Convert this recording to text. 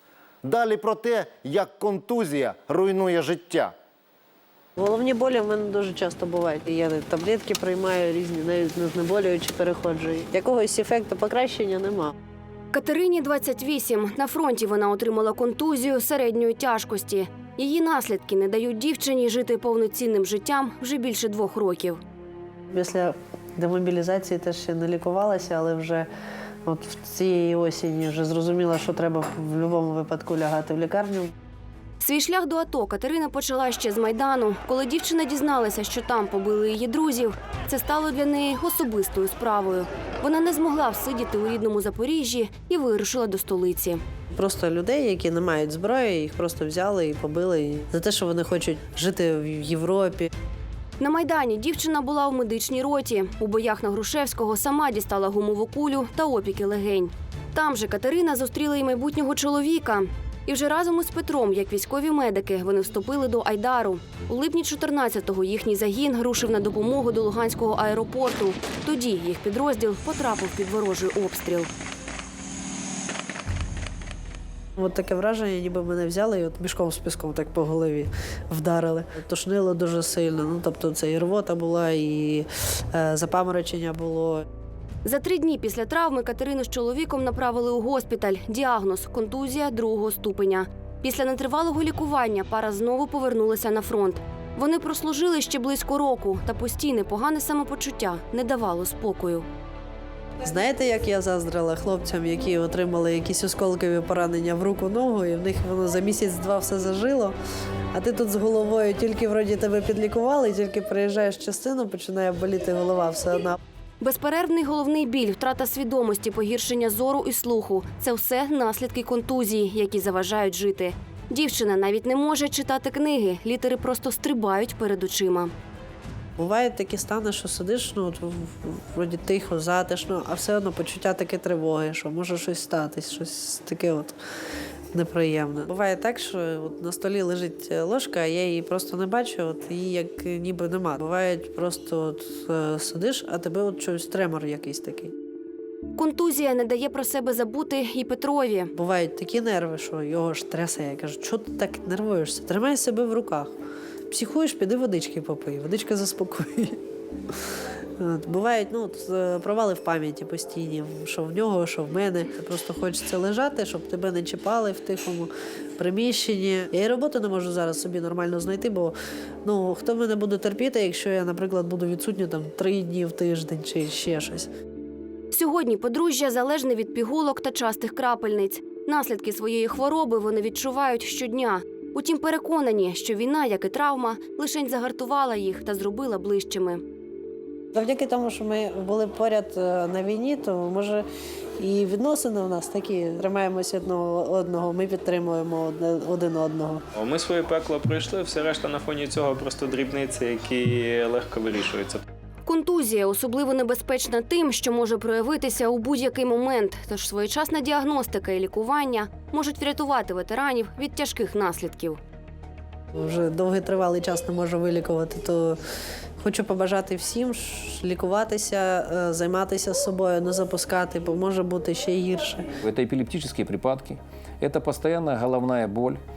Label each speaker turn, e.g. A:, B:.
A: Далі про те, як контузія руйнує життя.
B: Головні болі в мене дуже часто бувають. Я таблетки приймаю різні, навіть не знеболюючи переходжу. Якогось ефекту покращення нема.
C: Катерині 28. На фронті вона отримала контузію середньої тяжкості. Її наслідки не дають дівчині жити повноцінним життям вже більше двох років.
B: Після демобілізації теж ще не лікувалася, але вже от в цієї осені вже зрозуміла, що треба в будь-якому випадку лягати в лікарню.
C: Свій шлях до АТО Катерина почала ще з майдану. Коли дівчина дізналася, що там побили її друзів, це стало для неї особистою справою. Вона не змогла всидіти у рідному Запоріжжі і вирушила до столиці.
B: Просто людей, які не мають зброї, їх просто взяли і побили за те, що вони хочуть жити в Європі.
C: На майдані дівчина була у медичній роті. У боях на Грушевського сама дістала гумову кулю та опіки легень. Там же Катерина зустріла і майбутнього чоловіка. І вже разом із Петром, як військові медики, вони вступили до Айдару. У липні 14-го їхній загін рушив на допомогу до Луганського аеропорту. Тоді їх підрозділ потрапив під ворожий обстріл.
B: От таке враження, ніби мене взяли і от мішком з піском так по голові вдарили. Тошнило дуже сильно. Ну тобто це і рвота була, і е, запаморочення було.
C: За три дні після травми Катерину з чоловіком направили у госпіталь. Діагноз контузія другого ступеня. Після нетривалого лікування пара знову повернулася на фронт. Вони прослужили ще близько року, та постійне погане самопочуття не давало спокою.
B: Знаєте, як я заздрила хлопцям, які отримали якісь осколкові поранення в руку ногу, і в них воно за місяць-два все зажило. А ти тут з головою тільки вроді тебе підлікували, тільки приїжджаєш частину, починає боліти голова все одна.
C: Безперервний головний біль, втрата свідомості, погіршення зору і слуху це все наслідки контузії, які заважають жити. Дівчина навіть не може читати книги, літери просто стрибають перед очима.
B: Бувають такі стани, що сидиш, ну вроді тихо, затишно, а все одно почуття таке тривоги, що може щось статись, щось таке от неприємне. Буває так, що от на столі лежить е, ложка, а я її просто не бачу, от її як ніби нема. Бувають просто от, е, сидиш, а тебе от щось тремор якийсь такий.
C: Контузія не дає про себе забути і Петрові.
B: Бувають такі нерви, що його ж трясе. Я кажу, що ти так нервуєшся? Тримай себе в руках. Психуєш, піди водички попий, водичка заспокоює. Бувають ну, е, провали в пам'яті постійні, що в нього, що в мене. Просто хочеться лежати, щоб тебе не чіпали в тихому приміщенні. Я і роботу не можу зараз собі нормально знайти, бо ну, хто мене буде терпіти, якщо я, наприклад, буду відсутня там три дні в тиждень чи ще щось.
C: Сьогодні подружжя залежне від пігулок та частих крапельниць. Наслідки своєї хвороби вони відчувають щодня. Утім, переконані, що війна, як і травма, лишень загартувала їх та зробила ближчими.
B: Завдяки тому, що ми були поряд е, на війні, то може і відносини у нас такі. Тримаємося одного одного, ми підтримуємо один одного.
D: Ми своє пекло пройшли, все решта на фоні цього просто дрібниці, які легко вирішуються.
C: Контузія особливо небезпечна тим, що може проявитися у будь-який момент. Тож своєчасна діагностика і лікування можуть врятувати ветеранів від тяжких наслідків.
B: Вже довгий тривалий час не можу вилікувати. То Хочу побажати всім лікуватися, е, займатися собою, не запускати, бо може бути ще гірше.
E: Це епілептичні припадки, це постійна головна боль.